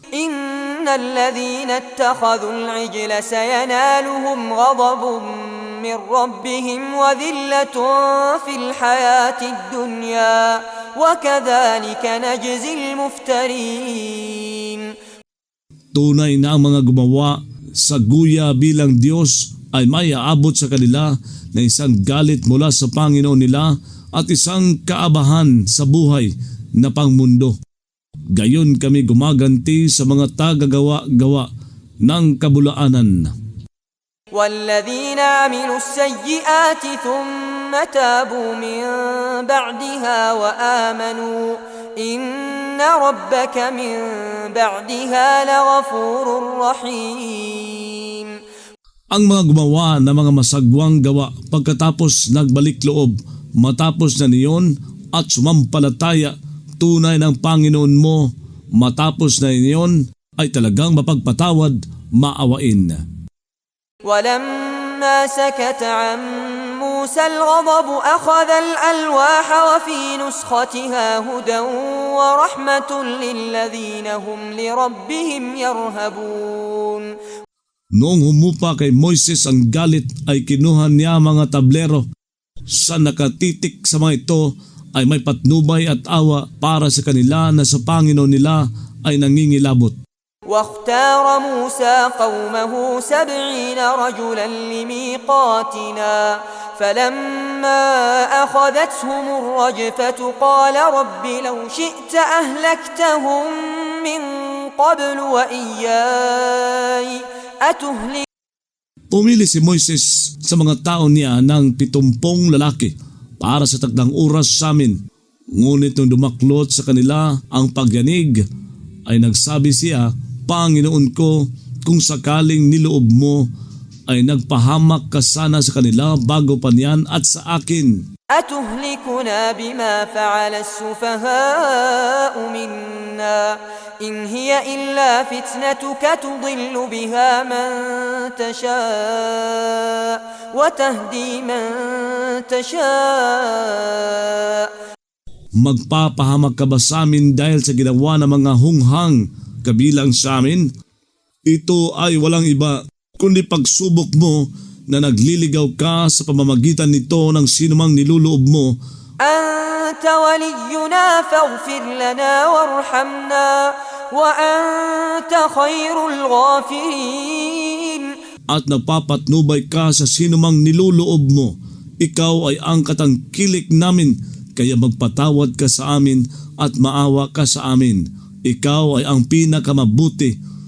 Innal ladhina ittakhadhul الذين اتخذوا العجل سينالهم غضب من ربهم وذلة في الحياة الدنيا وكذلك نجزي المفترين Tunay na ang mga gumawa sa guya bilang Diyos ay may aabot sa kanila na isang galit mula sa Panginoon nila at isang kaabahan sa buhay na pangmundo. Gayon kami gumaganti sa mga tagagawa-gawa ng kabulaanan. والذين عملوا السيئات ثم تابوا من بعدها وآمنوا إن ربك من بعدها لغفور رحيم Ang mga gumawa ng mga masagwang gawa pagkatapos nagbalik loob Matapos na niyon at sumampalataya tunay ng Panginoon mo, matapos na niyon ay talagang mapagpatawad, maawain. ولما سكت عن موسى الغضب أخذ الألواح وفي نسختها هدى ورحمة للذين هم لربهم يرهبون Noong humupa kay Moises ang galit ay kinuha niya mga tablero sa nakatitik sa mga ito ay may patnubay at awa para sa kanila na sa Panginoon nila ay nangingilabot. واختار موسى قومه سبعين رجلا لميقاتنا فلما أخذتهم الرجفة قال رب لو شئت أهلكتهم من قبل وإياي أتهلك Pumili si Moises sa mga tao niya ng pitumpong lalaki para sa tagdang oras sa amin. Ngunit nung dumaklot sa kanila ang pagyanig, ay nagsabi siya, Panginoon ko, kung sakaling niloob mo, ay nagpahamak ka sana sa kanila bago pa niyan at sa akin. أتهلكنا بما فعل السفهاء منا إن هي إلا فتنتك تضل بها من تشاء وتهدي من تشاء Magpapahamak ka ba sa amin dahil sa ginawa ng mga hunghang kabilang sa amin? Ito ay walang iba kundi pagsubok mo na nagliligaw ka sa pamamagitan nito ng sinumang niluloob mo. أنت ولينا فاغفر لنا وارحمنا وأنت خير الغافرين At napapatnubay ka sa sinumang niluloob mo. Ikaw ay ang katangkilik namin, kaya magpatawad ka sa amin at maawa ka sa amin. Ikaw ay ang pinakamabuti